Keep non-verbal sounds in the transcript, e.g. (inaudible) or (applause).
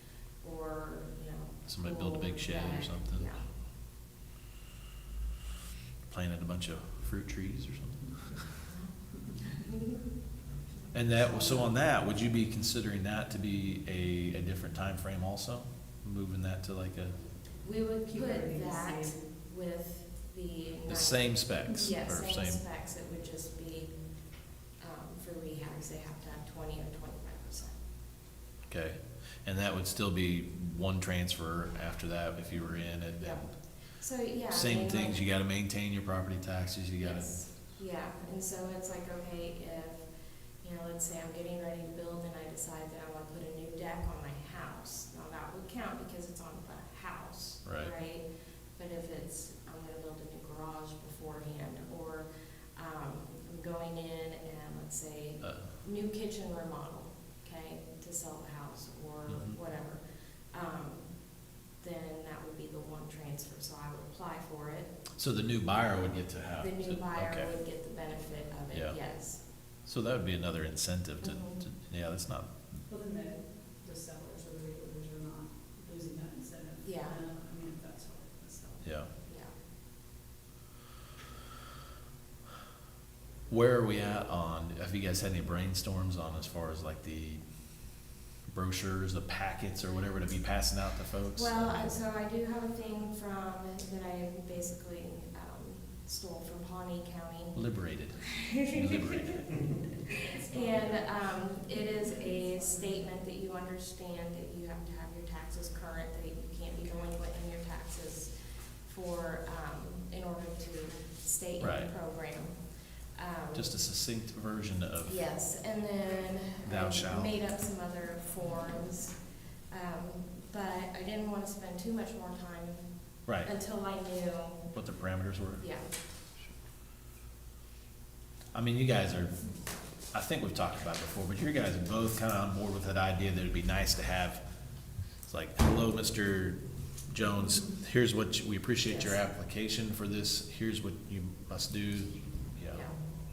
or, you know. Somebody build a big pool, shed or deck. something. Yeah, planted a bunch of fruit trees or something. And that, so on that, would you be considering that to be a, a different time frame also? Moving that to like a, (laughs) we would Keep everything put the that same. with the. the nine- same specs? Yeah, or same specs, it would just be, um, for rehabs, they have to have twenty or twenty-five percent. Okay, and that would still be one transfer after that if you were in it? Yeah. So, yeah. I mean, Same like- things, you gotta maintain your property taxes, you gotta, Yes. Yeah, and so it's like, okay, if, you know, let's say I'm getting ready to build and I decide that I wanna put a new deck on my house, now that would count because it's on the house, Right. right? But if it's, I'm gonna build a new garage beforehand, or, um, I'm going in and let's say, uh, new kitchen remodel, okay, to sell the house or Mhm. whatever, um, then that would be the one transfer, so I would apply for it, so the new buyer would get to have. the new to- buyer okay. would get the benefit of Yeah. it, yes. So that would be another incentive to, Mhm. to, yeah, that's not, Well, then the, the sellers or the realtors are not losing that incentive. Yeah. Uh, I mean, if that's what the seller. yeah. Yeah. Where are we at on, have you guys had any brainstorms on as far as like the brochures, the packets or whatever to be passing out to folks? Well, and so I do have a thing from, that I basically, um, stole from Pawnee County. (laughs) Liberated, liberated, And, um, it is a statement that you understand that you have to have your taxes current, that you can't be delinquent in your taxes for, um, in order to stay in the Right. program. Um, just a succinct version of, Yes, and then Thou I shalt. made up some other forms, um, but I didn't want to spend too much more time right, until I knew, what the parameters were. yeah, I mean, you guys are, I think we've talked about it before, but you guys are both kind of on board with that idea that it'd be nice to have, it's like, hello, Mr. Jones, here's what, you- we appreciate your Yes. application for this, here's what you must do, yeah. yeah.